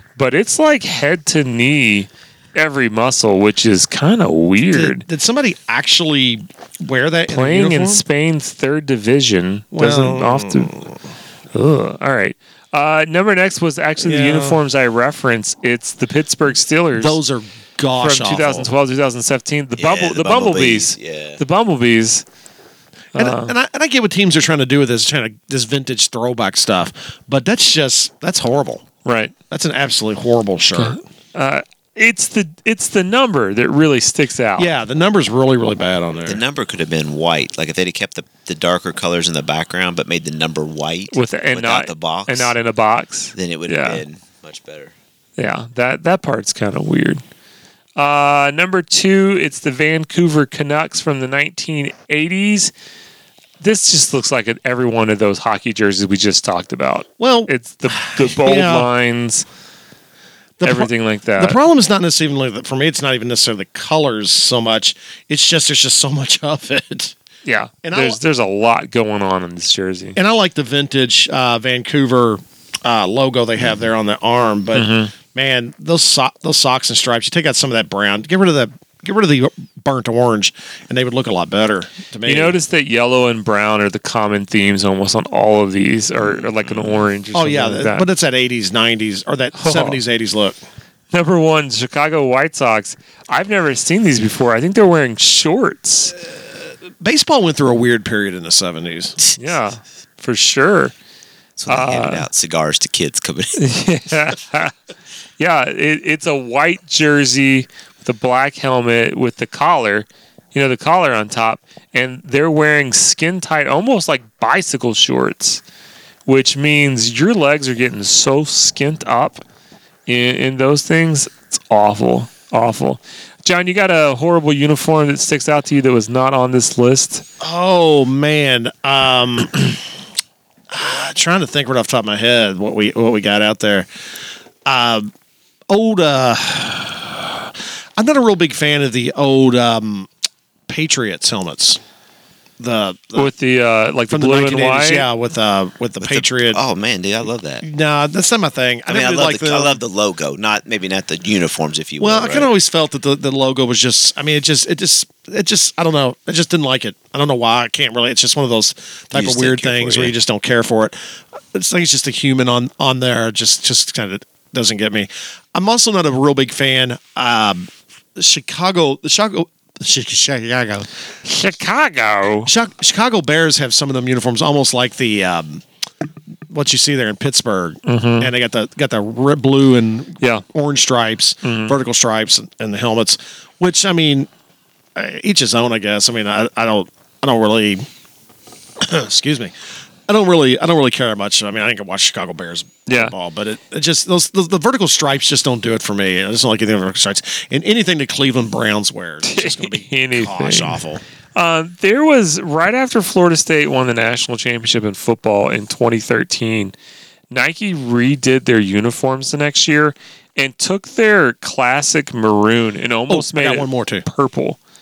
but it's like head to knee every muscle, which is kind of weird. Did, did somebody actually wear that in a Playing in uniform? Spain's third division doesn't Well- often. Ugh. All right. Uh, number next was actually the Yeah. uniforms I reference. It's the Pittsburgh Steelers. Those are gosh from awful. 2012 2017 the Yeah, bubble the, the bumblebees, Bumblebees, yeah. the bumblebees And, and, I, and I get what teams are trying to do with this, trying to this vintage throwback stuff, but that's just that's horrible. right That's an absolutely horrible shirt. it's the it's the number that really sticks out yeah, the number's really really bad on there. The number could have been white. Like if they'd have kept the, the darker colors in the background, but made the number white with and without not the box, and not in a box then it would yeah. have been much better. yeah that that part's kind of weird uh number two it's the vancouver canucks from the 1980s this just looks like it- every one of those hockey jerseys we just talked about well, it's the the bold Yeah. lines the pro- everything like that the problem is not necessarily that for me. It's not even necessarily the colors so much. It's just there's just so much of it. yeah And I'll- there's there's a lot going on in this jersey And I like the vintage uh, Vancouver uh, logo they have there on the arm, but Mm-hmm. man, those so- those socks and stripes. You take out some of that brown, get rid of the get rid of the burnt orange, and they would look a lot better to me. You notice that yellow and brown are the common themes almost on all of these, or, or like an orange. Or Oh yeah, like that. but it's that '80s, '90s, or that '70s, '80s look. number one, Chicago White Sox. I've never seen these before. I think they're wearing shorts. Baseball went through a weird period in the '70s. Yeah, for sure. That's when they Uh, handed out cigars to kids coming in. Yeah, it, it's a white jersey with a black helmet with the collar, you know, the collar on top, and they're wearing skin tight, almost like bicycle shorts, which means your legs are getting so skint up in, in those things. It's awful, awful. John, you got a horrible uniform that sticks out to you that was not on this list. Oh man, um, ah, trying to think right off the top of my head what we what we got out there. Uh, old, uh, I'm not a real big fan of the old um, Patriots helmets. The, the- With the uh, like the from the blue and 1980s, white, yeah, with uh, with the With the- Patriot. oh man, dude, I love that. No, that's not my thing. I mean, I never did love the, I love the logo, not maybe not the uniforms, if you Well, will. I kind of always felt that the, the logo was just. I mean, it just, it just, it just. I don't know. I just didn't like it. I don't know why. I can't really. It's just one of those type of just weird didn't care things for it, where yeah. you just don't care for it. It's like it's just a human on on there. Just just kind of doesn't get me. I'm also not a real big fan. Um, Chicago, the Chicago. Chi- Chicago, Chicago. Chi- Chicago Bears have some of them uniforms, almost like the um, what you see there in Pittsburgh, Mm-hmm. and they got the got the red, blue, and Yeah, orange stripes, Mm-hmm. vertical stripes, and, and the helmets. Which I mean, uh, each his own, I guess. I mean, I, I don't, I don't really. excuse me. I don't really, I don't really care much. I mean, I think I watch Chicago Bears Yeah. football, but it, it just those the, the vertical stripes just don't do it for me. I just don't like anything vertical stripes and anything the Cleveland Browns wear. It's just going to be Anything. gosh awful. There was right after Florida State won the national championship in football in 2013. Nike redid their uniforms the next year and took their classic maroon and almost Oh, I made got it one more, too. purple.